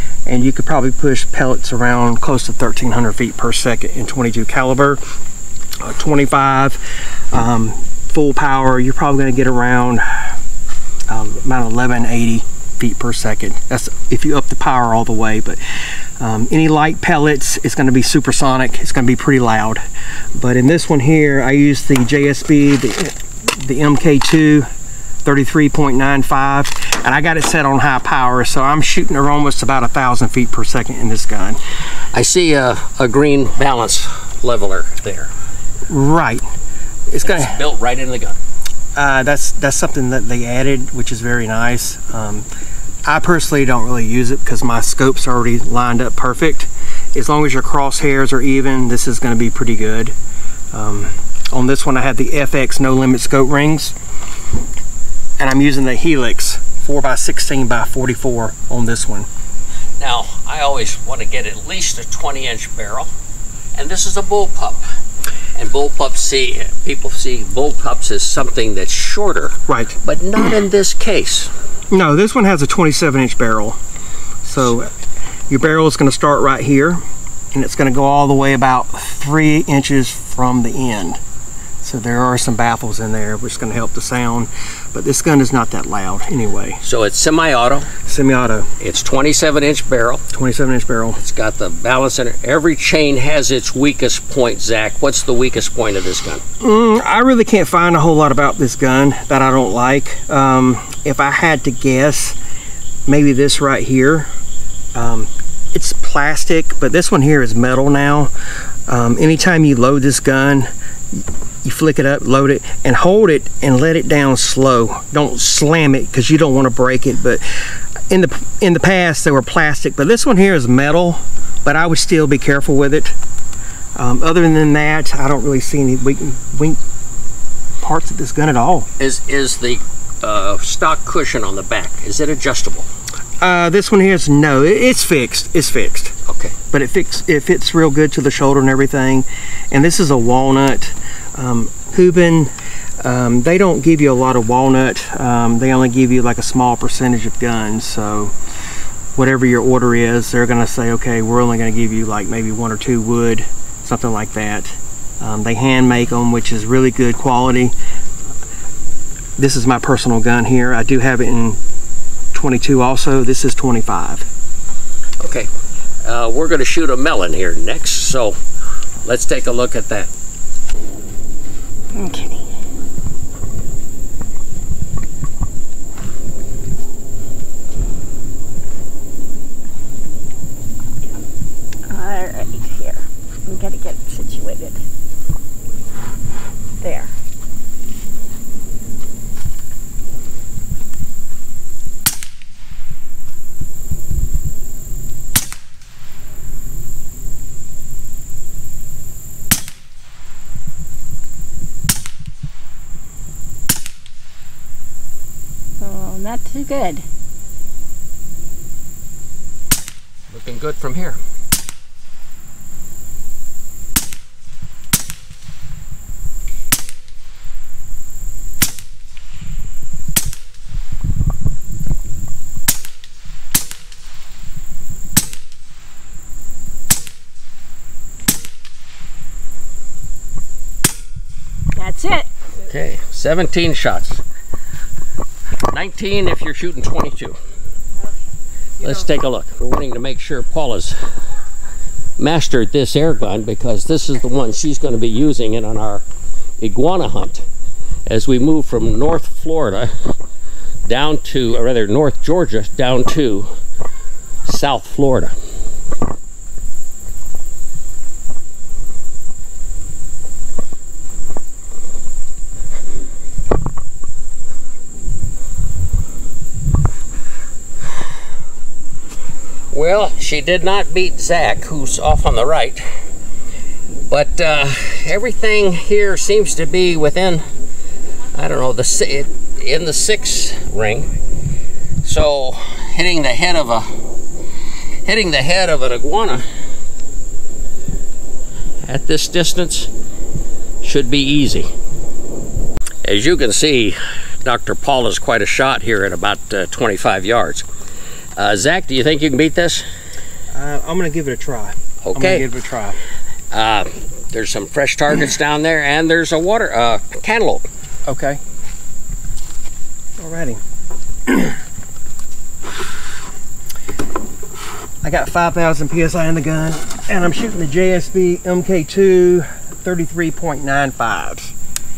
and you could probably push pellets around close to 1300 feet per second in 22 caliber. Uh, 25 um, full power, you're probably going to get around um, about 1180 feet per second. That's if you up the power all the way, but um, any light pellets, it's going to be supersonic. It's going to be pretty loud. But in this one here, I use the JSB, the, the MK2 33.95 and I got it set on high power so I'm shooting her almost about a thousand feet per second in this gun. I see a, a green balance leveler there. Right. It's, going to built right into the gun. Uh, that's that's something that they added, which is very nice. Um, I personally don't really use it because my scope's already lined up perfect. As long as your crosshairs are even, this is going to be pretty good. Um, on this one, I have the FX No Limit scope rings, and I'm using the Helix 4x16 by 44 on this one. Now, I always want to get at least a 20 inch barrel, and this is a bullpup. And bullpups see people see bullpups as something that's shorter, right? But not in this case. No, this one has a 27 inch barrel. So your barrel is going to start right here and it's going to go all the way about three inches from the end. So there are some baffles in there which is going to help the sound, but this gun is not that loud anyway. So it's semi-auto. Semi-auto. It's 27 inch barrel. 27 inch barrel. It's got the balance in it. Every chain has its weakest point, Zach. What's the weakest point of this gun? Mm, I really can't find a whole lot about this gun that I don't like. Um, if I had to guess, maybe this right here. Um, it's plastic, but this one here is metal now. Um, anytime you load this gun, you flick it up, load it, and hold it and let it down slow. Don't slam it because you don't want to break it. But in the in the past they were plastic, but this one here is metal. But I would still be careful with it. Um, other than that, I don't really see any weak, weak parts of this gun at all. Is is the uh, stock cushion on the back? Is it adjustable? Uh, this one here is no, it, it's fixed. It's fixed, Okay. but it fix it fits real good to the shoulder and everything. And this is a walnut. Um, um, they don't give you a lot of walnut. Um, they only give you like a small percentage of guns. So whatever your order is, they're gonna say, okay, we're only gonna give you like maybe one or two wood, something like that. Um, they hand make them, which is really good quality. This is my personal gun here. I do have it in 22 also. This is 25. Okay. Uh, we're going to shoot a melon here next, so let's take a look at that. Okay. Alright, here. We gotta get it situated. There. Oh, not too good. Looking good from here. That's it. Okay, 17 shots. 19 if you're shooting 22. Let's take a look. We're wanting to make sure Paula's mastered this air gun because this is the one she's going to be using it on our iguana hunt as we move from North Florida down to, or rather North Georgia down to South Florida. Well, she did not beat Zach, who's off on the right. But uh, everything here seems to be within, I don't know, the in the six ring. So hitting the head of a hitting the head of an iguana at this distance should be easy. As you can see, Dr. Paul is quite a shot here at about uh, 25 yards. Uh, Zach, do you think you can beat this? Uh, I'm gonna give it a try. Okay. give it a try. Uh, there's some fresh targets down there, and there's a water uh, cantaloupe. Okay. Alrighty. I got 5,000 psi in the gun, and I'm shooting the JSB MK2 33.95.